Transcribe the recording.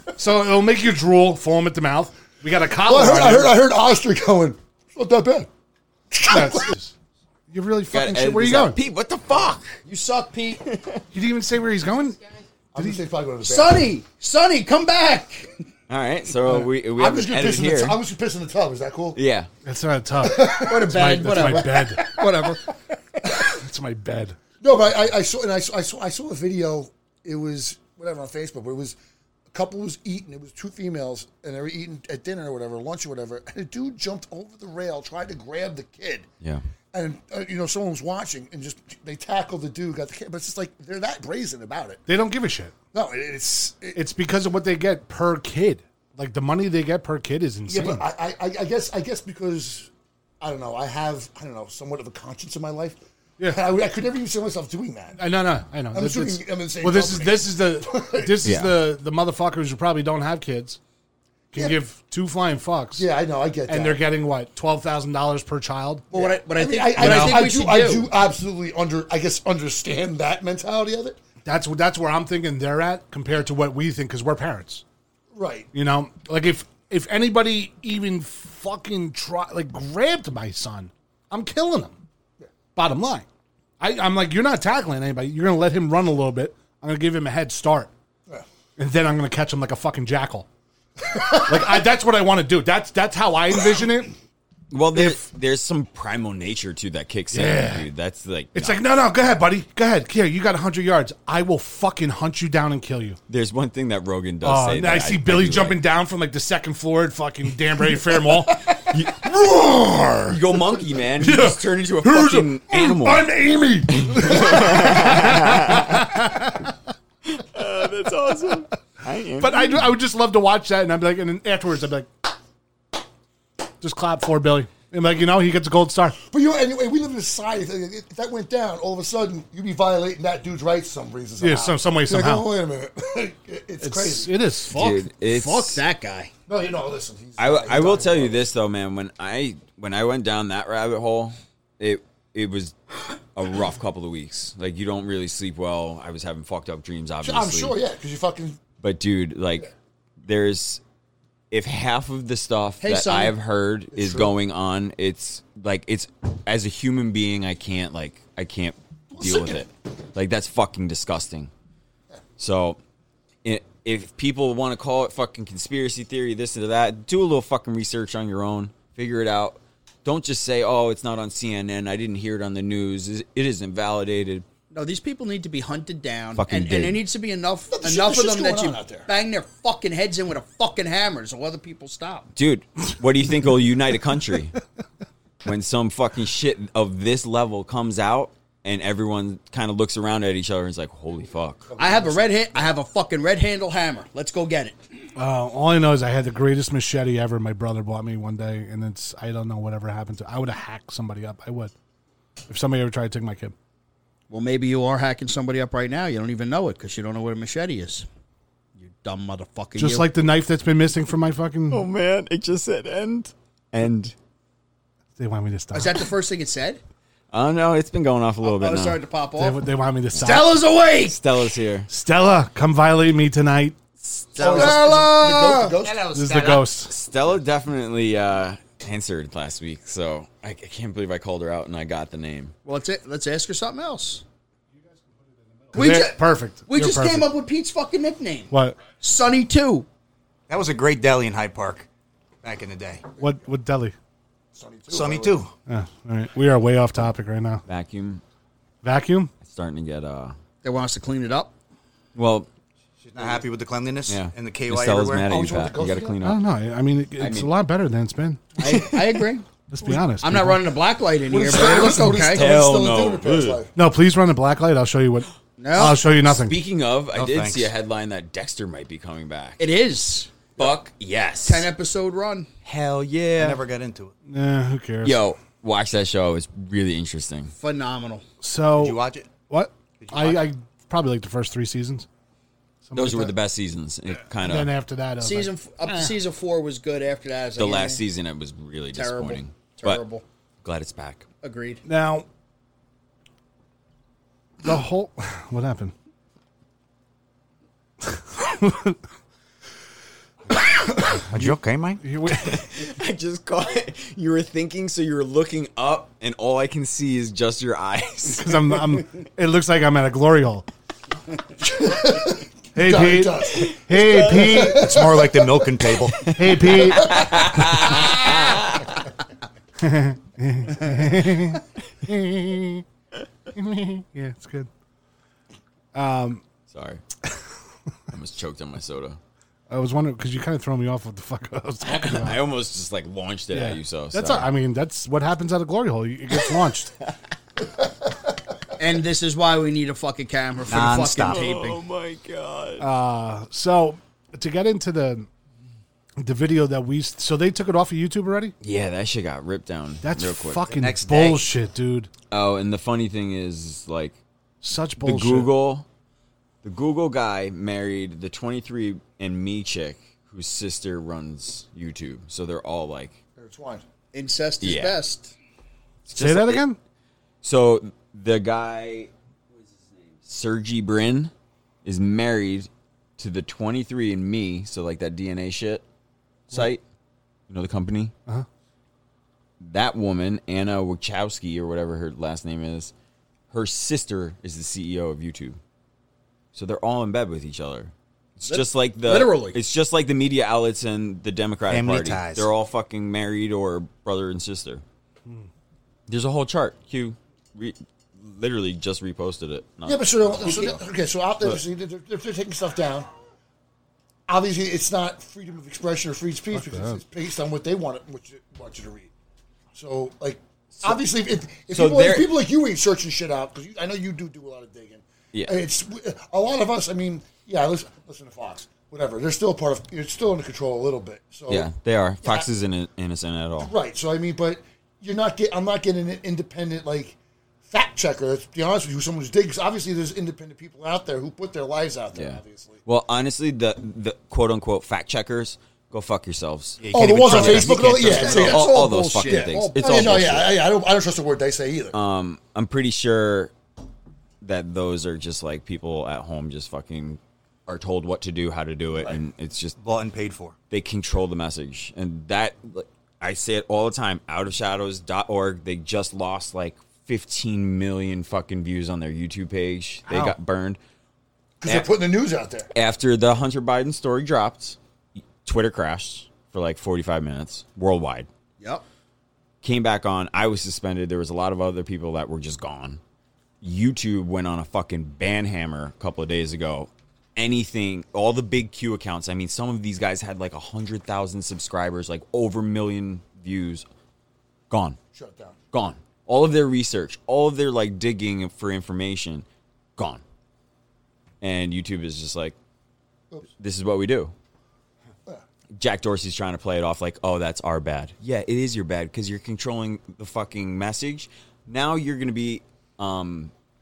So it'll make you drool, foam at the mouth. We got a collar. Well, I heard. I on heard. I heard Oster going. It's not that bad. you really fucking Gotta shit. edit Where are you this out. going? Pete? What the fuck? You suck, Pete. You didn't even say where he's going. I think they probably go to the bathroom. Sonny, Sonny, come back. All right, so we we I'm have just an gonna edit piss in the. here. T- I'm just gonna piss in the tub. Is that cool? yeah, That's not a tub. What a my, bad, that's my whatever. bed. Whatever. That's my bed. No, but I, I saw and I saw, I saw I saw a video. It was whatever on Facebook, but it was a couple was eating. It was two females, and they were eating at dinner or whatever, lunch or whatever. And a dude jumped over the rail, tried to grab the kid. Yeah. And uh, you know someone was watching, and just they tackled the dude, got the kid. But it's just like they're that brazen about it. They don't give a shit. No, it, it's it, It's because of what they get per kid. Like the money they get per kid is yeah. insane. But I, I I guess I guess because I don't know. I have I don't know somewhat of a conscience in my life. Yeah. I, I could never even see myself doing that. I, no, no, I know. I'm This- assuming this- I'm in the same well, this is company. this is the this Yeah. is the the motherfuckers who probably don't have kids can Yeah. give two flying fucks. Yeah, I know. I get that. and they're getting what twelve thousand dollars per child. But what I, but I, I, mean, think, I, I, what I, I, think we do, should I do. do absolutely under, I guess, understand that mentality of it. That's what that's where I'm thinking they're at compared to what we think because we're parents. Right. You know, like if if anybody even fucking try like grabbed my son, I'm killing him. Bottom line, I, I'm like, you're not tackling anybody. You're gonna let him run a little bit. I'm gonna give him a head start, and then I'm gonna catch him like a fucking jackal. like I, that's what I want to do. That's that's how I envision it. Well, there's there's some primal nature to that kicks Yeah. in, dude. That's like It's like, no, no, go ahead, buddy. Go ahead. Here, you got 100 yards. I will fucking hunt you down and kill you. there's one thing that Rogan does Oh, say. and that I see do Billy like. jumping down from like the second floor at fucking Danbury Fair Mall. You go monkey, man. You just turn into a Who's a- fucking animal. I'm Amy. Uh, That's awesome. I am. But I, I would just love to watch that, and I'm like, and then afterwards, I'm like, just clap for Billy. And like, you know, he gets a gold star. But you know, anyway, we live in a society. If if that went down, all of a sudden, you'd be violating that dude's rights for some reason. Somehow. Yeah, some- some way, You're like, somehow. oh, wait a minute. It- it's, It's, crazy. it is. Fuck. Dude, it's, Fuck that guy. No, you know, listen. He's, I, I he's will dying. tell you this though, man. When I when I went down that rabbit hole, it it was a rough couple of weeks. Like you don't really sleep well. I was having fucked up dreams, obviously. I'm sure, yeah, because you fucking. But dude, like there's if half of the stuff Hey, that son. I've heard is going on, it's like it's as a human being, I can't like I can't deal with it. Like that's fucking disgusting. So, i- if people want to call it fucking conspiracy theory, this and that, do a little fucking research on your own, figure it out. Don't just say, "Oh, it's not on CNN. I didn't hear it on the news. It it isn't validated." No, these people need to be hunted down, Fucking and, and dig. there needs to be enough No, there's enough of shit- there's them that shit going you on out there. bang their fucking heads in with a fucking hammer, so other people stop. dude, what do you think will unite a country when some fucking shit of this level comes out and everyone kind of looks around at each other and is like, "Holy fuck!" I have a red hit. I have a fucking red handle hammer. Let's go get it. Uh, all I know is I had the greatest machete ever. My brother bought me one day, and it's I don't know whatever happened to. I would have hacked somebody up. I would. If somebody ever tried to take my kid, Well, maybe you are hacking somebody up right now. You don't even know it because you don't know what a machete is. You dumb motherfucker. just you. like the knife that's been missing from my fucking. Oh, man, it just said end. End. They want me to stop. is that the first thing it said? Oh no, it's been going off a little I bit was now. starting to pop they, off. they want me to stop. Stella's awake. Stella's here. Stella, come violate me tonight. Oh, is this- is Stella! it the ghost- the ghost? This is the ghost. Stella definitely uh, answered last week, so I, I can't believe I called her out and I got the name. Well, let's let's ask her something else. They're ju- perfect. We You're just came perfect. up with Pete's fucking nickname, What? Sunny Two. That was a great deli in Hyde Park back in the day. What? What deli? Sunny too. Yeah, all right. We are way off topic right now. Vacuum. Vacuum? It's starting to get uh They want us to clean it up. well She's not happy with the cleanliness yeah. and the KY Estella's everywhere. mad at Oh, you, it's what Pat. the You got to ghost clean I don't up. know. I I mean, it, it's mean- a lot better than it's been. I, I agree. Let's be honest. I'm not people. running a black light in here, What but is- it looks what is- what is okay. Hell Stella doing no. in Paris Ugh. light? No, please run the black light. I'll show you what. No. I'll show you nothing. Oh, Speaking of, I No, did thanks. see a headline that Dexter might be coming back. It is Fuck yes. ten episode run. Hell I yeah. never got into it. Eh, who cares? Yo, watch that show. It's really interesting. Phenomenal. So Did you watch it? What? you I, watch I probably like the first three seasons. Something Those like were that. the best seasons. It kind And then of after that, I was Season f- up to season four was good. After that, I was the like, eh, last season. It was really terrible, disappointing. But terrible. glad it's back. Agreed. like, now the whole what happened? Are you okay, Mike? You- we- I just caught it. You were thinking, so you were looking up, and all I can see is just your eyes. 'cause I'm, I'm, it looks like I'm at a glory hole. hey Pete. does. Hey Pete. It's more like the milking table. Hey Pete. yeah, it's good. Um, Sorry. I almost choked on my soda. I was wondering because you kind of throw me off what the fuck I was talking about. I almost just like launched it at you. So that's sorry. I mean that's what happens at a glory hole. It gets launched. And this is why we need a fucking camera for Nonstop. the fucking taping. Oh, my god. Uh, so to get into the the video that we so they took it off of YouTube already. yeah, that shit got ripped down. That's real quick. fucking next day. bullshit, dude. Oh, and the funny thing is, like, Such the bullshit. Google, the Google guy married the 23 and Me chick whose sister runs YouTube. So they're all like, Incest is Yeah. best. Say that again. so the guy, Sergey Brin, is married to the 23 and Me. So like that DNA shit site, you know the company. Uh huh. That woman, Anna Wachowski or whatever her last name is, her sister is the CEO of YouTube. So they're all in bed with each other. It's just like the literally. It's just like the media outlets and the Democratic Family Party. ties. They're all fucking married or brother and sister. There's a whole chart. Q re- literally just reposted it. Not- Yeah, but so, so okay, so out there, so they're, they're, they're taking stuff down. Obviously, it's not freedom of expression or free speech because it's based on what they want it, what you, want you to read. So, like, obviously, if, if, So people, if they're- people like you ain't searching shit out because I know you do do a lot of digging. Yeah. and it's a lot of us. I mean, yeah, listen, listen to Fox, whatever. They're still a part of. It's still under control a little bit. So yeah, they are. Fox isn't innocent at all. Right. So I mean, but you're not get. I'm not getting an independent like fact checker. Let's be honest with you. Someone who digs. Obviously, there's independent people out there who put their lives out there. Yeah. Obviously. Well, honestly, the the quote unquote fact checkers go fuck yourselves. You Oh, can't the even ones on trust them. Facebook. You and all- can't trust Yeah, them. so all- it's all all those fucking bullshit. things. All- It's I all mean, no, bullshit. yeah, I, I don't. I don't trust the word they say either. Um, I'm pretty sure that those are just like people at home just fucking are told what to do, how to do it, and it's just Bought and paid for. they control the message and that like, i say it all the time out of shadows.org they just lost like 15 million fucking views on their youtube page they got burned Because they're putting the news out there. after the hunter biden story dropped twitter crashed for like 45 minutes worldwide Yep. came back on i was suspended there was a lot of other people that were just gone youtube went on a fucking ban hammer a couple of days ago anything all the big q accounts i mean some of these guys had like 100000 subscribers like over a million views gone Shut down. gone all of their research all of their like digging for information gone and youtube is just like this is what we do Jack Dorsey's trying to play it off like, oh, that's our bad. Yeah, it is your bad because you're controlling the fucking message. Now you're going to be um,